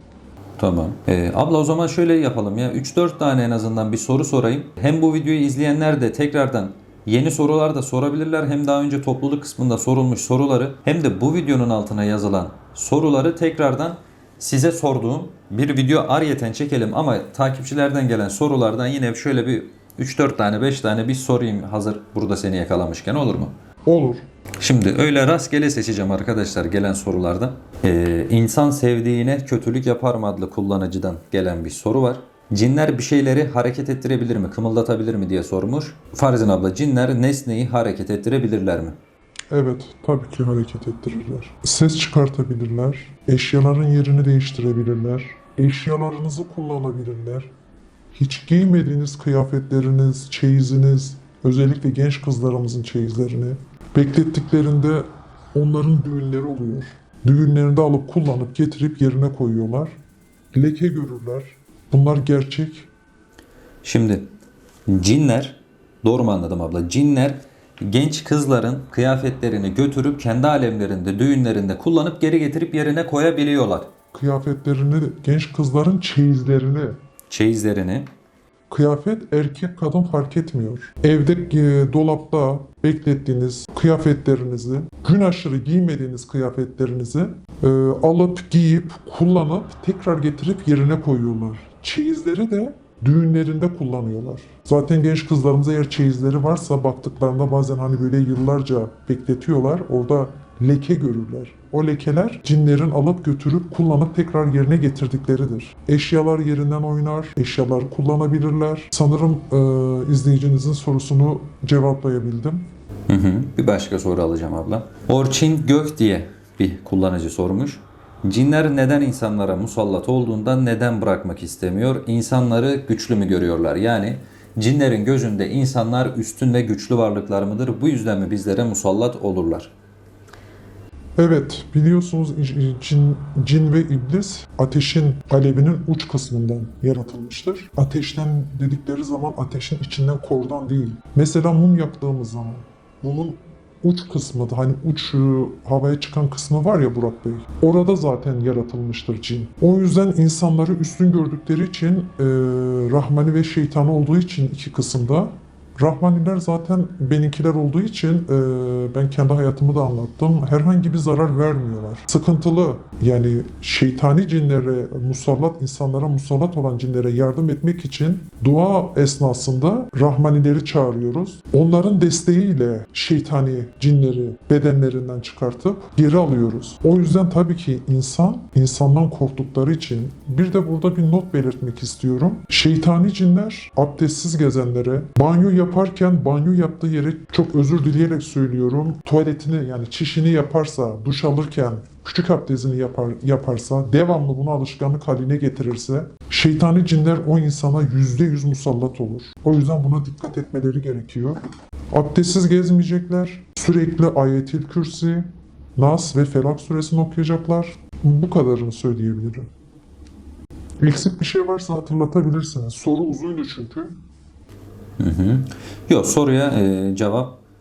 Tamam. Ee, abla o zaman şöyle yapalım ya. 3-4 tane en azından bir soru sorayım. Hem bu videoyu izleyenler de tekrardan yeni sorular da sorabilirler. Hem daha önce topluluk kısmında sorulmuş soruları hem de bu videonun altına yazılan soruları tekrardan size sorduğum bir video ariyeten çekelim. Ama takipçilerden gelen sorulardan yine şöyle bir 3-4 tane 5 tane bir sorayım hazır burada seni yakalamışken olur mu? Olur. Şimdi öyle rastgele seçeceğim arkadaşlar gelen sorulardan. Ee, insan sevdiğine kötülük yapar mı adlı kullanıcıdan gelen bir soru var. Cinler bir şeyleri hareket ettirebilir mi, kımıldatabilir mi diye sormuş. Farzin abla cinler nesneyi hareket ettirebilirler mi? Evet, tabii ki hareket ettirirler. Ses çıkartabilirler, eşyaların yerini değiştirebilirler, eşyalarınızı kullanabilirler. Hiç giymediğiniz kıyafetleriniz, çeyiziniz, özellikle genç kızlarımızın çeyizlerini beklettiklerinde onların düğünleri oluyor. Düğünlerinde alıp kullanıp getirip yerine koyuyorlar. Leke görürler. Bunlar gerçek. Şimdi cinler, doğru mu anladım abla? Cinler genç kızların kıyafetlerini götürüp kendi alemlerinde, düğünlerinde kullanıp geri getirip yerine koyabiliyorlar. Kıyafetlerini, genç kızların çeyizlerini, Çeyizlerini. Kıyafet erkek kadın fark etmiyor. Evde e, dolapta beklettiğiniz kıyafetlerinizi, gün aşırı giymediğiniz kıyafetlerinizi e, alıp giyip kullanıp tekrar getirip yerine koyuyorlar. Çeyizleri de düğünlerinde kullanıyorlar. Zaten genç kızlarımıza eğer çeyizleri varsa baktıklarında bazen hani böyle yıllarca bekletiyorlar. Orada leke görürler. O lekeler cinlerin alıp götürüp kullanıp tekrar yerine getirdikleridir. Eşyalar yerinden oynar, eşyalar kullanabilirler. Sanırım e, izleyicinizin sorusunu cevaplayabildim. Hı hı. Bir başka soru alacağım abla. Orçin Gök diye bir kullanıcı sormuş. Cinler neden insanlara musallat olduğunda neden bırakmak istemiyor? İnsanları güçlü mü görüyorlar? Yani cinlerin gözünde insanlar üstün ve güçlü varlıklar mıdır? Bu yüzden mi bizlere musallat olurlar? Evet, biliyorsunuz cin, cin ve iblis ateşin alevinin uç kısmından yaratılmıştır. Ateşten dedikleri zaman ateşin içinden kordan değil. Mesela mum yaktığımız zaman mumun uç kısmı da hani uç e, havaya çıkan kısmı var ya Burak Bey. Orada zaten yaratılmıştır cin. O yüzden insanları üstün gördükleri için e, Rahmani ve şeytanı olduğu için iki kısımda Rahmaniler zaten benimkiler olduğu için e, ben kendi hayatımı da anlattım. Herhangi bir zarar vermiyorlar. Sıkıntılı yani şeytani cinlere, musallat insanlara musallat olan cinlere yardım etmek için dua esnasında Rahmanileri çağırıyoruz. Onların desteğiyle şeytani cinleri bedenlerinden çıkartıp geri alıyoruz. O yüzden tabii ki insan insandan korktukları için bir de burada bir not belirtmek istiyorum. Şeytani cinler abdestsiz gezenlere banyo yaparken banyo yaptığı yere çok özür dileyerek söylüyorum. Tuvaletini yani çişini yaparsa, duş alırken küçük abdestini yapar, yaparsa, devamlı bunu alışkanlık haline getirirse şeytani cinler o insana yüzde yüz musallat olur. O yüzden buna dikkat etmeleri gerekiyor. Abdestsiz gezmeyecekler. Sürekli ayetil kürsi, Nas ve Felak suresini okuyacaklar. Bu kadarını söyleyebilirim. Eksik bir şey varsa hatırlatabilirsiniz. Soru uzundu çünkü. Yok soruya e, cevap